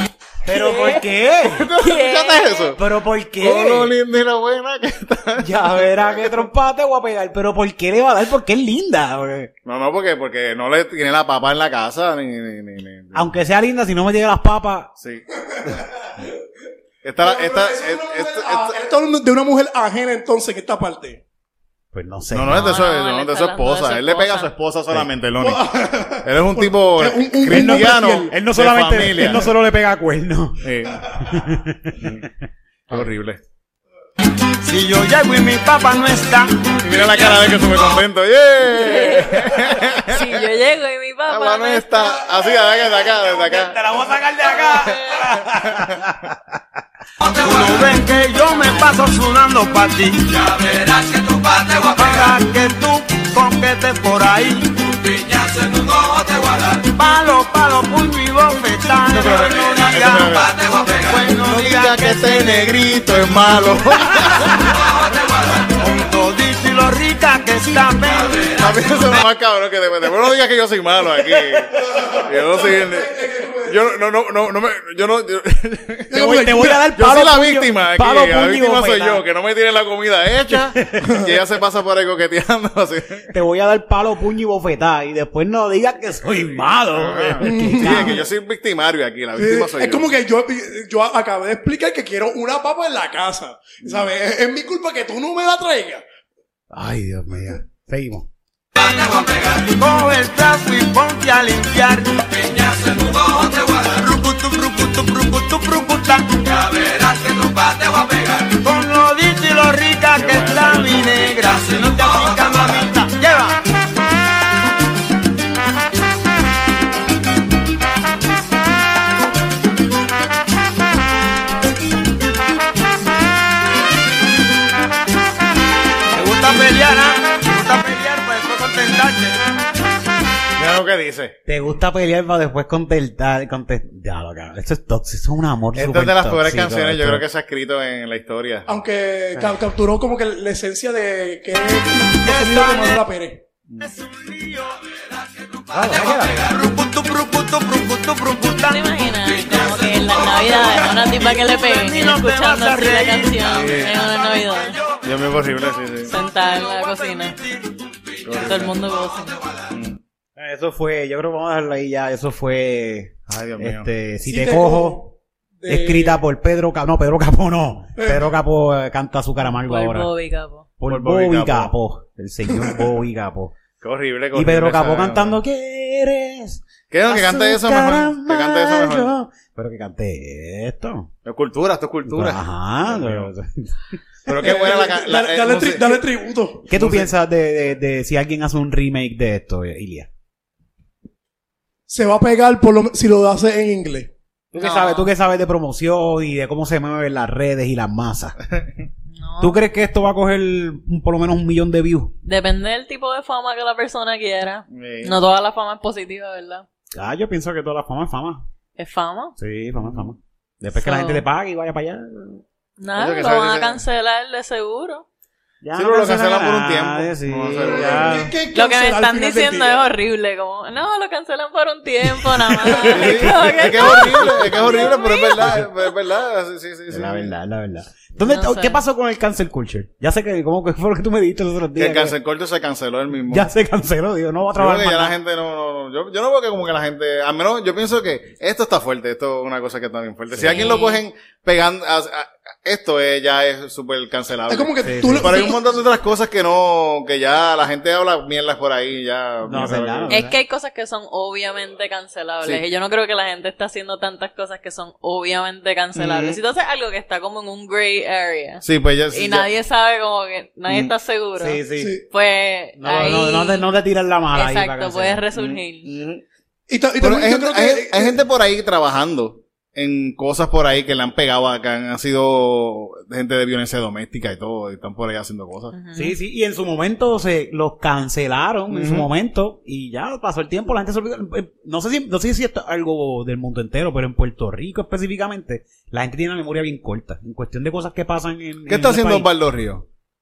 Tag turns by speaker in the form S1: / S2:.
S1: ¿Pero por qué?
S2: ¿Escuchaste eso?
S1: ¿Pero por
S2: Con lo
S1: qué?
S2: linda y lo buena que está.
S1: Ya verá qué trompa te voy a pegar. ¿Pero por qué le va a dar? Porque es linda. porque-
S2: No, no, porque, porque no le tiene la papa en la casa, ni, ni, ni, ni- ni-
S1: Aunque sea linda, si no me llega las papas,
S2: Sí. Esta, esta,
S3: Eso es una
S2: esta-
S3: mujer
S2: esta-
S3: ajena. Está hablando de una mujer ajena entonces que esta parte.
S1: pues no sé.
S2: no, no, es de su,
S4: No, no,
S2: no,
S4: él
S2: es de
S4: está
S2: su
S4: hablando de
S2: esposa.
S4: su
S2: Él le pega a su esposa solamente, Loni. Él es un tipo
S3: Es un- un- un
S2: cristiano.
S3: hombre fiel.
S1: Él no
S2: de
S1: solamente,
S2: familia.
S1: él no solo le pega cuernos.
S2: Sí. Horrible.
S5: Si yo llego y mi papá no está,
S2: Y Mira la cara de que sube contento. ¡Yeah!
S4: Si yo llego y mi papá no está.
S1: Este
S2: está. Así, desde acá, desde acá.
S1: la voy a sacar de acá.
S5: Uno ven que yo me paso sudando pa' ti. Ya verás que tu pa' te voy a pegar. que tú coquetes por ahí. Un piñazo en un ojo te voy a dar. Palo, palo, puño y bofetada.
S2: Eso me lo veo,
S5: No
S2: eso
S5: digas-
S2: me lo veo.
S5: Bueno,
S2: No diga
S5: digas
S2: que ese negrito es malo.
S5: Con todito y lo rica que está, ven.
S2: A mí eso es lo más cabrón que te metes. Pero no digas que yo soy malo aquí. Yo no soy. el- Yo no, no, no, no me. Yo no. yo-
S1: Te voy, te voy a dar
S2: Yo
S1: palo.
S2: soy la
S1: puño-
S2: víctima aquí.
S1: palo,
S2: La
S1: puño y
S2: víctima soy
S1: bofetada.
S2: yo, que no me tiene la comida hecha. Y ella se pasa por ahí coqueteando así.
S1: Te voy a dar palo, puño y bofetada. Y después no digas que
S5: Ah,
S1: soy malo.
S2: Sí, es que yo soy victimario aquí. La víctima soy
S3: Eh, es
S2: yo.
S3: como que yo, yo acabé de explicar que quiero una papa en la casa. ¿Sabes? Es, es mi culpa que tú no me la traigas.
S1: Ay, Dios mío. Seguimos.
S5: Coge el trapo y ponte a limpiar. Piñazo en un ojo te voy a dar. Rucutum, rucutum, rucutum, rucutum. Ya verás que tu pa te voy a pegar. Con lo dicho y lo rica que está mi negra. Si no te pica, mamita, lleva. Te gusta pelear, ah? Te gusta pelear para después contentarte.
S2: Mira lo que dice.
S1: Te gusta pelear para después contestar. contestar. Ya, lo cabrón. Esto es tóxico. Esto es un amor
S2: Esta es de las peores canciones, yo creo que se ha escrito en la historia.
S3: Ah.
S2: Eh.
S3: Aunque ca- capturó como que la esencia de que es contenido de Manuela Pérez.
S5: Rucutum, rucutum, rucutum, rucutum.
S4: ¿Te imaginas? Como que en las navidades, una tipa que le peguen y escuchando así la canción en una navidad.
S2: Yo me horrible, sí, sí.
S4: Sentada en la cocina. Todo el mundo goza.
S1: Eso fue, yo creo que vamos a dejarlo ahí ya. Eso fue.
S2: Ay, Dios mío.
S1: Este, si,
S3: Si
S1: te,
S3: te
S1: cojo.
S3: cojo, de-
S4: Eh,
S1: Escrita por Pedro Capo. No, Pedro Capo no. Pedro Capo eh, canta su caramargo
S4: Por
S1: ahora.
S4: Bobby, capo.
S1: Por
S2: Por Bobby
S1: Bobby
S2: Capó.
S1: Capo. El señor Bobby Capo.
S2: Qué horrible, qué
S1: y
S2: horrible
S1: Pedro
S2: esa-
S1: Capó cantando, ¿qué eres?
S2: Que no, que cante eso mejor. Que cante eso mejor.
S1: Camargo. Pero que cante esto.
S2: Es cultura, esto es cultura.
S6: Ah.
S1: Ajá.
S2: Dios
S1: pero-
S2: Pero qué buena la eh, canción.
S3: dale, dale tri- dale tributo.
S1: ¿Qué tú piensas de, de- de si alguien hace un remake de esto, Ilia?
S3: Se va a pegar por lo- si lo hace en inglés.
S1: ¿Tú qué,
S4: No.
S1: sabes, tú qué sabes de promoción y de cómo se mueven las redes y las masas.
S4: No.
S1: ¿Tú crees que esto va a coger un- por lo menos un millón de views?
S4: Depende del tipo de fama que la persona quiera. No toda la fama es positiva, ¿verdad?
S1: Ah, yo pienso que toda la fama es fama.
S4: ¿Es fama?
S1: Sí, fama es fama. Después que la
S4: Mm. So-
S1: gente te pague y vaya para allá.
S4: Nada,
S2: Eso que
S4: lo
S2: sabe
S4: van a
S2: que-
S4: cancelar de seguro.
S1: Ya
S2: Sí, pero lo cancelan por un
S1: nadie,
S2: tiempo.
S1: sí,
S2: No, seguro.
S3: ¿Qué-
S1: ya.
S3: qué
S4: Lo que
S3: cancelar
S4: me
S3: al
S4: están
S3: final del
S4: diciendo es
S3: día?
S4: horrible, como, no, lo cancelan por un tiempo, nada más.
S2: Sí, es que es horrible, es que es horrible, pero es verdad, pero es verdad. Sí, sí, sí,
S1: Es
S2: sí.
S1: la verdad, es la verdad. ¿Dónde
S4: No
S1: está-
S4: sé.
S1: ¿Qué pasó con el cancel culture? Ya sé que, ¿cómo que fue lo que tú me dijiste los otros
S2: Que
S1: días?
S2: el cancel corto se canceló el mismo.
S1: Ya se canceló, digo, no va
S2: Yo
S1: a
S2: creo
S1: trabajar
S2: que
S1: más
S2: ya la
S1: nada.
S2: gente no, no, no. Yo, yo no veo que como que la gente, al menos yo pienso que esto está fuerte, esto es una cosa que está bien fuerte. Si alguien lo cogen pegando, a- a- esto es, ya es súper cancelable.
S3: Es como que tú lo-
S2: Pero hay un montón de otras cosas que no, que ya la gente habla mierdas por ahí, ya.
S1: No hacen nada.
S4: Es que hay cosas que son obviamente cancelables.
S2: Sí.
S4: Y yo no creo que la gente está haciendo tantas cosas que son obviamente cancelables. Si tú haces algo que está como en un gray area
S2: Sí, pues ya.
S4: y
S2: ya-
S4: nadie sabe como que nadie está seguro,
S1: Mm. Sí, sí.
S3: Sí.
S4: pues
S1: No,
S4: ahí...
S1: no, no, te, no te tiras la mala. ahí para
S4: Exacto, pues,
S1: cancelar. Mm,
S4: puedes resurgir.
S3: Y, ta-
S2: Pero
S3: y también
S2: hay,
S3: yo
S2: gente,
S3: creo que.
S2: hay- hay gente por ahí trabajando en cosas por ahí que le han pegado acá, han sido gente de violencia doméstica y todo, y están por ahí haciendo cosas.
S4: Ujú.
S1: Sí, sí, y en su momento se los cancelaron, en su
S2: Ujú.
S1: momento, y ya pasó el tiempo, la gente se olvidó. Eh, No sé si, no sé si esto es algo del mundo entero, pero en Puerto Rico específicamente, la gente tiene la memoria bien corta, en cuestión de cosas que pasan en...
S2: ¿Qué está
S1: en el
S2: haciendo
S1: país.
S2: Osvaldo Río?